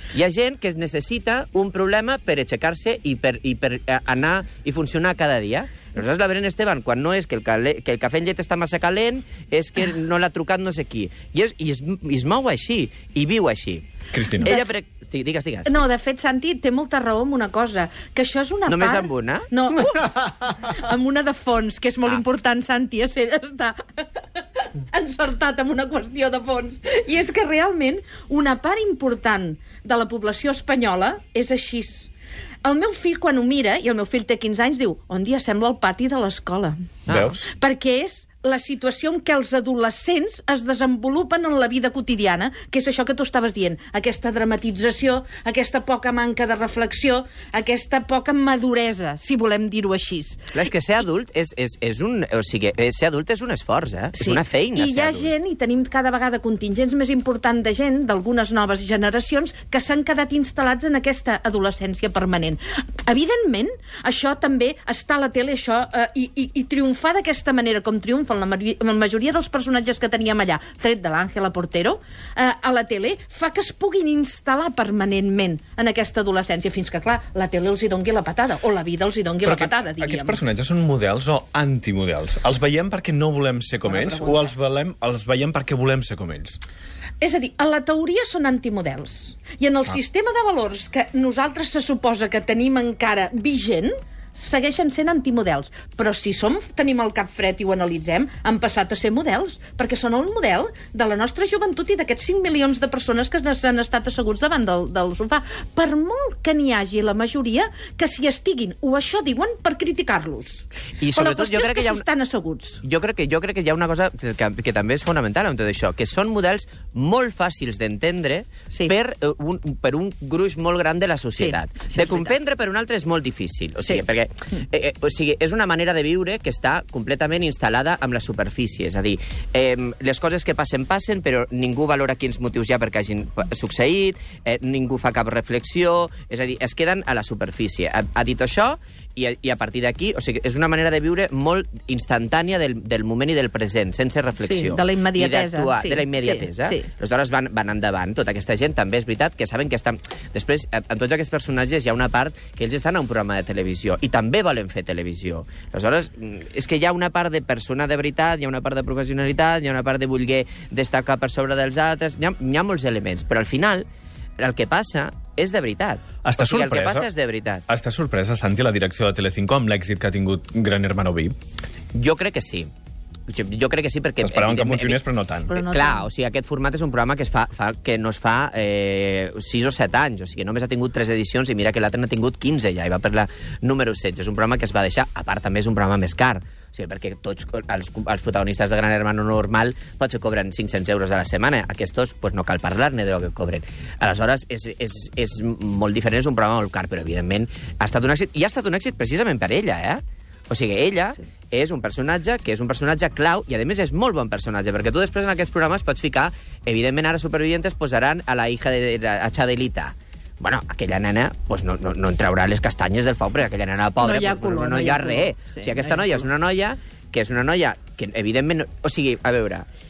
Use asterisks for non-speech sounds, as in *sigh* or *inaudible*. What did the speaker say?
Hi ha gent que necessita un problema per aixecar-se i per, i per eh, anar i funcionar cada dia. Aleshores, la Belén Esteban, quan no és que el, calé, que el cafè amb llet està massa calent, és que no l'ha trucat no sé qui. I, és, i, es, i es mou així, i viu així. Cristina. Ella, per... Sí, digues, digues. No, de fet, Santi té molta raó en una cosa, que això és una Només part... amb una? No, *laughs* amb una de fons, que és molt Ah. important, Santi, és, està *laughs* encertat amb una qüestió de fons. I és que realment una part important de la població espanyola és així. El meu fill, quan ho mira, i el meu fill té 15 anys, diu on dia sembla el pati de l'escola. Ah. Veus? Perquè és la situació en què els adolescents es desenvolupen en la vida quotidiana, que és això que tu estaves dient, aquesta dramatització, aquesta poca manca de reflexió, aquesta poca maduresa, si volem dir-ho així. Clar, és que ser adult és, és, és un... O sigui, eh, ser adult és un esforç, eh? És una feina, I hi ha adult. gent, i tenim cada vegada contingents més importants de gent, d'algunes noves generacions, que s'han quedat instal·lats en aquesta adolescència permanent. Evidentment, això també està a la tele, això, eh, i, i, i triomfar d'aquesta manera, com triomfen la, mari- la majoria dels personatges que teníem allà, tret de l'Àngela Portero, eh, a la tele, fa que es puguin instal·lar permanentment en aquesta adolescència, fins que, clar, la tele els hi dongui la patada, o la vida els hi dongui la aquest- patada, aquests diríem. personatges són models o antimodels? Els veiem perquè no volem ser com Bona ells pregunta. o els, volem, els veiem perquè volem ser com ells? És a dir, a la teoria són antimodels. I en el ah. sistema de valors que nosaltres se suposa que tenim encara vigent, segueixen sent antimodels. Però si som, tenim el cap fred i ho analitzem, han passat a ser models, perquè són el model de la nostra joventut i d'aquests 5 milions de persones que s'han estat asseguts davant del, del sofà. Per molt que n'hi hagi la majoria que s'hi estiguin, o això diuen, per criticar-los. I Però la sobretot qüestió jo crec és que, que un- s'estan asseguts. Jo crec que jo crec que hi ha una cosa que, que, que també és fonamental en tot això, que són models molt fàcils d'entendre Sí. per, eh, un, per un gruix molt gran de la societat. Sí, de comprendre per un altre és molt difícil. O sigui, Sí. perquè eh, eh, o sigui, és una manera de viure que està completament instal·lada amb la superfície. És a dir, eh, les coses que passen, passen, però ningú valora quins motius hi ha perquè hagin pa- succeït, eh, ningú fa cap reflexió, és a dir, es queden a la superfície. Ha, ha dit això i a, i a partir d'aquí, o sigui, és una manera de viure molt instantània del, del moment i del present, sense reflexió. Sí, de la immediatesa, I sí, de la immediatesa. sí, sí. Aleshores van, van endavant. Tota aquesta gent també és veritat que saben que estan... Després, en tots aquests personatges hi ha una part que ells estan a un programa de televisió i també volen fer televisió. Aleshores, mm, és que hi ha una part de persona de veritat, hi ha una part de professionalitat, hi ha una part de voler destacar per sobre dels altres, hi ha, hi ha molts elements, però al final el que passa és de veritat. Està o sigui, el que sorpresa? passa és de veritat. Està sorpresa, Santi, la direcció de Telecinco amb l'èxit que ha tingut Gran Hermano VIP? Jo crec que sí. Jo, crec que sí, perquè... Esperaven que funcionés, però no tant. Però no Clar, tant. o sigui, aquest format és un programa que es fa, fa que no es fa eh, 6 o 7 anys, o sigui, només ha tingut 3 edicions i mira que l'altre n'ha tingut 15 ja, i va per la número 16. És un programa que es va deixar, a part també és un programa més car, o sigui, perquè tots els, els protagonistes de Gran Hermano normal potser cobren 500 euros a la setmana. Aquests, pues, no cal parlar-ne de lo que cobren. Aleshores, és, és, és molt diferent, és un programa molt car, però evidentment ha estat un èxit, i ha estat un èxit precisament per ella, eh? O sigui, ella sí. és un personatge que és un personatge clau i, a més, és molt bon personatge, perquè tu després en aquests programes pots ficar... Evidentment, ara Supervivientes posaran a la hija de, de a Chadelita. Bueno, aquella nena pues, no, no, no en traurà les castanyes del foc, perquè aquella nena pobra No hi ha color, no, no hi ha res. Sí, o sigui, aquesta no hi ha noia és una noia que és una noia que, evidentment... O sigui, a veure,